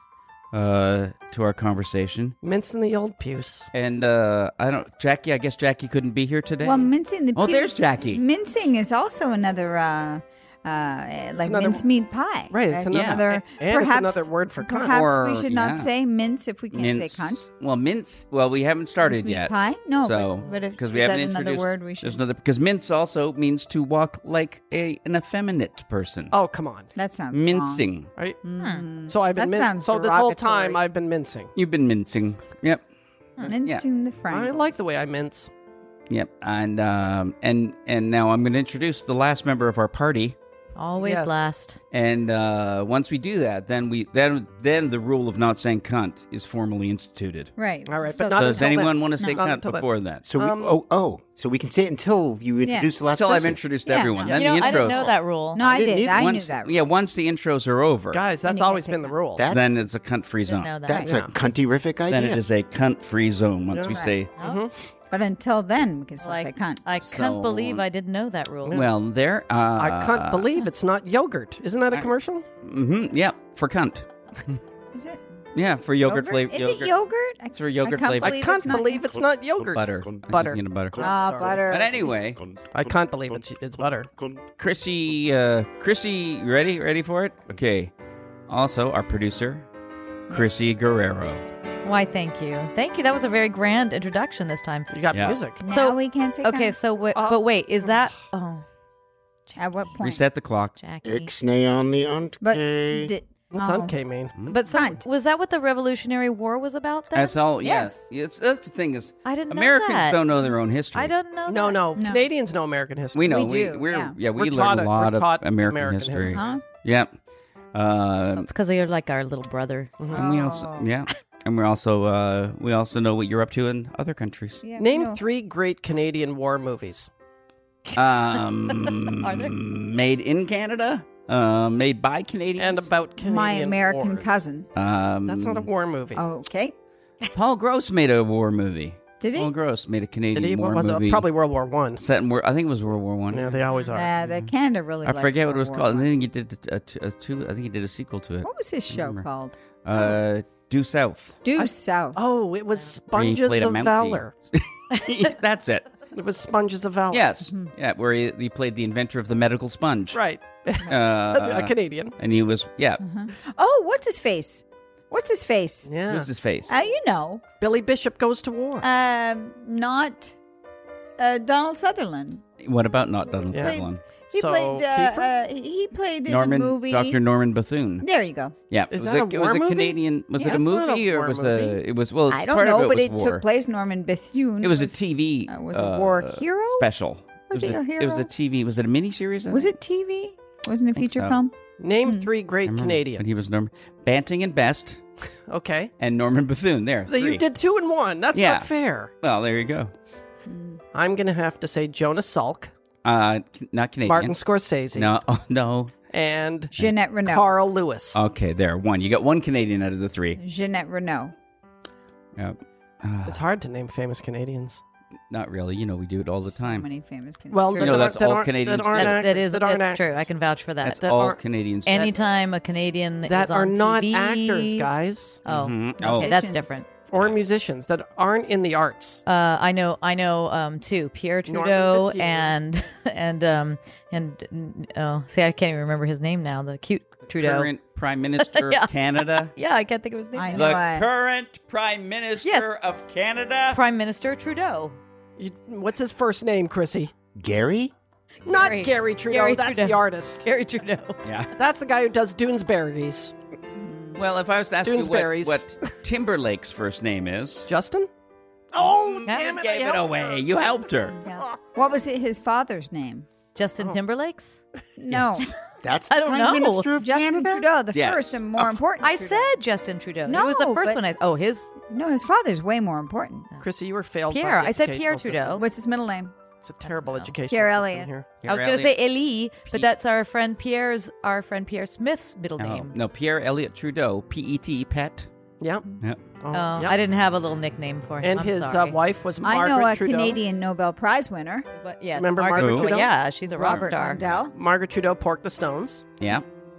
uh, to our conversation. Mincing the old puce. And uh, I don't, Jackie, I guess Jackie couldn't be here today. Well, mincing the Oh, peas- there's Jackie. Mincing is also another, uh, uh, like another- mincemeat pie. Right, it's Uh, another- and- and it's perhaps, another word for cunt. Perhaps Or- we should not yeah. say mince if we can't mince. say cunt. Well, mince. Well, we haven't started Mincemeat yet. pie? No, so but- but if- because we is haven't that another introduced word we there's should- another because mince also means to walk like a an effeminate person. Oh come on! That sounds wrong. mincing. Right. Hmm. Mm. So I've been That min- sounds so this whole time derogatory. I've been mincing. You've been mincing. Yep. Mincing the I Frank. like the way I mince. Yep. And um, and and now I'm going to introduce the last member of our party. Always Yes. last. And uh, once we do that, then we then then the rule of not saying cunt is formally instituted. Right. All right, Still but not So sounds- does until anyone then. want to say Not cunt until then. before that? So we, Um, oh oh, so we can say it until you introduce the last Until I've person. introduced Yeah. everyone, then you know, the I intros. didn't know that rule. No, I, didn't did. either. I once, knew that. Yeah, once the intros are over, Guys, Then that's you gotta always take been the that. rule. That- then it's a cunt free Didn't zone. know that. That's Yeah. a cunty rific idea. then it is a cunt free zone. Once Yeah. we Right. say, Oh, But until then, we can still say like, uh, cunt. I So- uh, can't believe I didn't know that rule. well, there. Uh, I can't believe it's not yogurt. Isn't that a commercial? hmm yeah, for cunt. Is it Yeah, for yogurt, flavor. Is it yogurt? I, It's for yogurt I can't flavor. I Believe can't it's not believe it's not yogurt. Butter. Cunt. I'm Butter. thinking of butter. Ah, Sorry. butter. But anyway, I can't believe it's it's butter. Chrissy, uh, Chrissy, you ready? Ready for it? Okay. Also, our producer, Chrissy Guerrero. Why, thank you. Thank you. That was a very grand introduction this time. You got Yeah. music. Now So- we can't say Okay, cunt. so, wait, Uh, but wait, is that. Oh, At what point? Reset the clock. Jackie. Ixnay on the unt. But K. did, What's oh. on K mean? But so, Cunt. was that what the Revolutionary War was about then? That's all. Yes. It's, that's the thing is, I didn't know Americans that. don't know their own history. I don't know. No, that. no, Oh, No. Canadians know American history. We know. We We, do, are yeah. yeah. we We're learn taught a it- lot we're of taught American, American history. history. Huh? Yeah. Um, It's because you're like our little brother. and we also, Oh. yeah, and we're also uh, we also know what you're up to in other countries. Yeah, Name no. three great Canadian war movies. Um, Are there- made in Canada, uh, made by Canadians, And about Canadian My American wars. cousin. Oh. Um, That's not a war movie. Okay. Paul Gross made a war movie. Did he? Paul Gross made a Canadian Did he? war What was movie. it? Probably World War One. set in war. I think it was World War One. Yeah, they always are. Yeah, Uh, the Canada really. Mm-hmm. I likes forget what it was World War called. I One. think he did a, t- a two. I think he did a sequel to it. What was his show remember. called? Uh, Due South. Due South. Oh, it was where he Sponges played a of Mountie. Valor. That's it. It was Sponges of Valor. Yes. Mm-hmm. Yeah, where he, he played the inventor of the medical sponge. Right. Uh, a Canadian. and he was yeah. Oh, what's his face? What's his face? Yeah. Who's his face? Uh, you know, Uh, Billy Bishop goes to war. um, not uh, Donald Sutherland. What about not Donald Yeah. yeah. Sutherland? He So, played. Uh, Kiefer? uh, he played in Norman, a movie. Doctor Norman Bethune. There you go. Yeah, Is it was that a, a it war was a movie? Canadian. Was Yeah. it a It's not a movie or war was movie. a? It was well. it's I don't part know, of it but was it war. took place. Norman Bethune. It was a TV. uh, was a war hero? special. Was it it a It was a hero? TV. Was it a miniseries? I Was think? it TV? Wasn't it a think feature so. film? Name hmm. three great remember Canadians. When he was Norman Banting and Best okay. and Norman Bethune. There, So You three. did two and one. That's Yeah. not fair. Well, there you go. I'm gonna have to say Jonas Salk, Uh, c- not Canadian. Martin Scorsese, No, oh, no. and Jeanette Renault. Carl Lewis. Okay, there. One. You got one Canadian out of the three. Jeanette Renault. Yep. Uh, It's hard to name famous Canadians. not really. You know, we do it all the So time. many famous Canadians. Well, know, that that's aren't- that all aren't- Canadians That, aren't do. That- that actors, is that aren't that's true. I actors. can vouch for that. That's that all aren't- Canadians. do. Anytime a Canadian that is are on not TV, actors, guys, Oh, Mhm. Oh. okay, that's different. or musicians that aren't in the arts. Uh, I know, I know, um, too. Pierre Norman Trudeau Bethune. and and um and oh, see, I can't even remember his name now. The cute Trudeau. current Prime Minister Yeah. of Canada. Yeah, I can't think of his name. I now. You know the what? current Prime Minister Yes. of Canada. Prime Minister Trudeau. You, what's his first name, Chrissy? Gary? Not Gary. Gary Trudeau. Gary that's Trudeau. the artist. Pierre Trudeau. yeah. That's the guy who does Doonesbury's. Well, if I was to ask you what, Doonesbury's. what Timberlake's first name is, Justin? Oh, damn Haven't it! I gave it helped her. away. You helped her. Yeah. What was it, his father's name? Justin Timberlake's. No. That's I don't Prime know. Minister of Justin Canada? Trudeau, the Yes. first and more important. I Trudeau. said Justin Trudeau. No, it was the first but- one. I oh his No, his father's way more important. Chrissy, you were failed. by Pierre. the I said Pierre educational system. Trudeau. Oh. What's his middle name? It's a terrible education. Pierre system Elliott. here. I was going to say Elie, but that's our friend Pierre's our friend Pierre Smith's middle Oh, no, name. Oh, no, Pierre Elliott Trudeau, P-E-T, pet. Yep. Yep. Oh, Oh, yep. I didn't have a little nickname for him. And I'm his uh, sorry. wife was I Margaret know a Trudeau. Canadian Nobel Prize winner, But yes, Remember Margaret Trudeau? Yeah, she's a rock Robert star. Mondale. Margaret Trudeau porked the Stones. Yeah.